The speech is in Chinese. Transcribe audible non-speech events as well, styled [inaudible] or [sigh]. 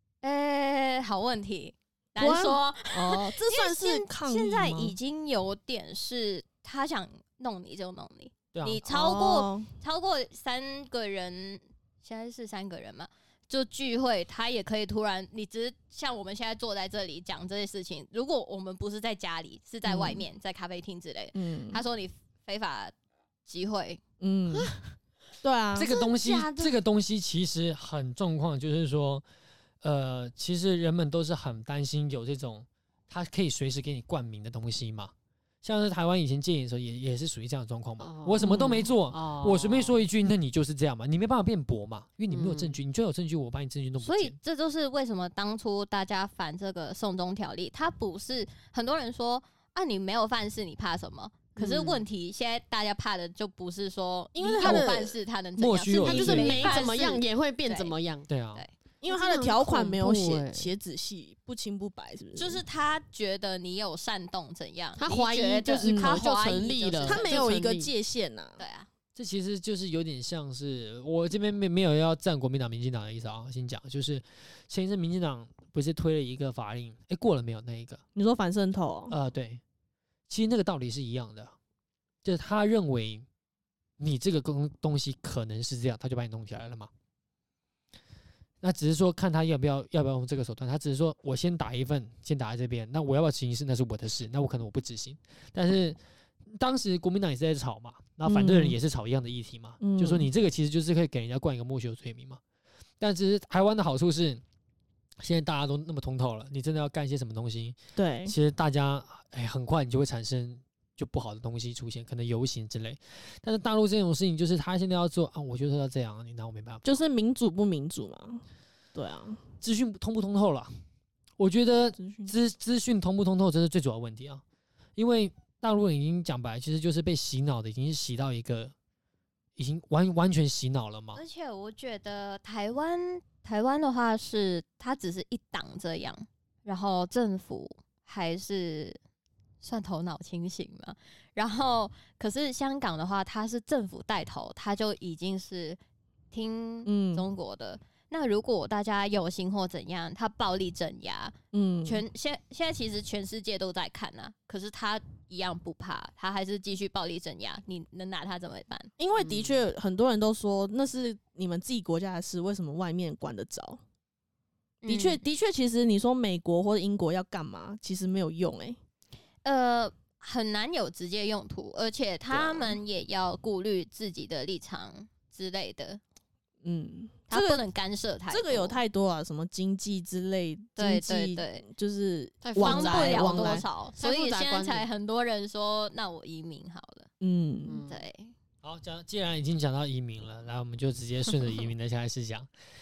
哎，好问题，难国安说。哦，这因为算是现抗议现在吗已经有点是他想弄你就弄你，对啊，你超过、哦超过三个人，现在是三个人嘛，就聚会，他也可以突然，你只是像我们现在坐在这里讲这些事情，如果我们不是在家里，是在外嗯面，在咖啡厅之类的，嗯他说你非法集会， [laughs] 嗯，对啊，这个东西真的假，的这个东西其实很状况，就是说，呃，其实人们都是很担心有这种它可以随时给你冠名的东西嘛。像是台湾以前戒严的时候也，也是属于这样的状况嘛。哦我什么都没做，嗯哦我随便说一句，那你就是这样嘛，你没办法辩驳嘛，因为你没有证据，你就有证据，我把你证据弄不嗯所以见。这就是为什么当初大家反这个送中条例，他不是很多人说啊，你没有犯事，你怕什么？可是嗯问题，现在大家怕的就不是说因为你他有的犯事，他能怎莫样？须是有他你就是罪没犯怎么事样也会变对哎怎么样。对啊，对因为他的条款没有这真的很写恐怖欸写仔细，不清不白，是不是？就是他觉得你有煽动怎样，他你怀疑觉得就是他可就怀疑成立就是了他没有一这个成立界限呐。呃对啊，这其实就是有点像是我这边没没有要站国民党、民进党的意思啊。先讲，就是前一阵民进党不是推了一个法令，哎，过了没有那一个？你说反渗透哦，啊，对，其实那个道理是一样的，就是他认为你这个东东西可能是这样，他就把你弄起来了嘛。那只是说看他要不要要不要用这个手段，他只是说我先打一份，先打在这边，那我要不要执行是那是我的事，那我可能我不执行。但是当时国民党也是在吵嘛，那反对人嗯也是吵一样的议题嘛，就说嗯你这个其实就是可以给人家冠一个莫须有罪名嘛。但只是台湾的好处是，现在大家都那么通透了，你真的要干一些什么东西，对其实大家哎，很快你就会产生就不好的东西出现，可能游行之类。但是大陆这种事情，就是他现在要做啊，我就是要这样，你拿我没办法。就是民主不民主嘛。对啊，资讯通不通透了，我觉呃得资讯资资讯通不通透，这是最主要的问题啊。因为大陆已经讲白，其实就是被洗脑的，已经是洗到一个已经完完全洗脑了嘛。而且我觉得台湾台湾的话是，它只是一党这样，然后政府还是算头脑清醒嘛。然后可是香港的话，它是政府带头，它就已经是听嗯中国的。那如果大家游行或怎样，他暴力镇压，嗯全现现在其实全世界都在看啊，可是他一样不怕，他还是继续暴力镇压，你能拿他怎么办？因为嗯的确很多人都说那是你们自己国家的事，为什么外面管得着？的确，嗯的确，其实你说美国或者英国要干嘛，其实没有用哎、呃，很难有直接用途，而且他对啊们也要顾虑自己的立场之类的，嗯，他这不个能干涉太多。这个有太多啊，什么经济之类，对经对济对，就是太复往帮杂不来了往多来，少，太所以复杂现在管理才很多人说，那我移民好了。嗯，嗯对，好，讲既然已经讲到移民了，来我们就直接顺着移民的下来事讲，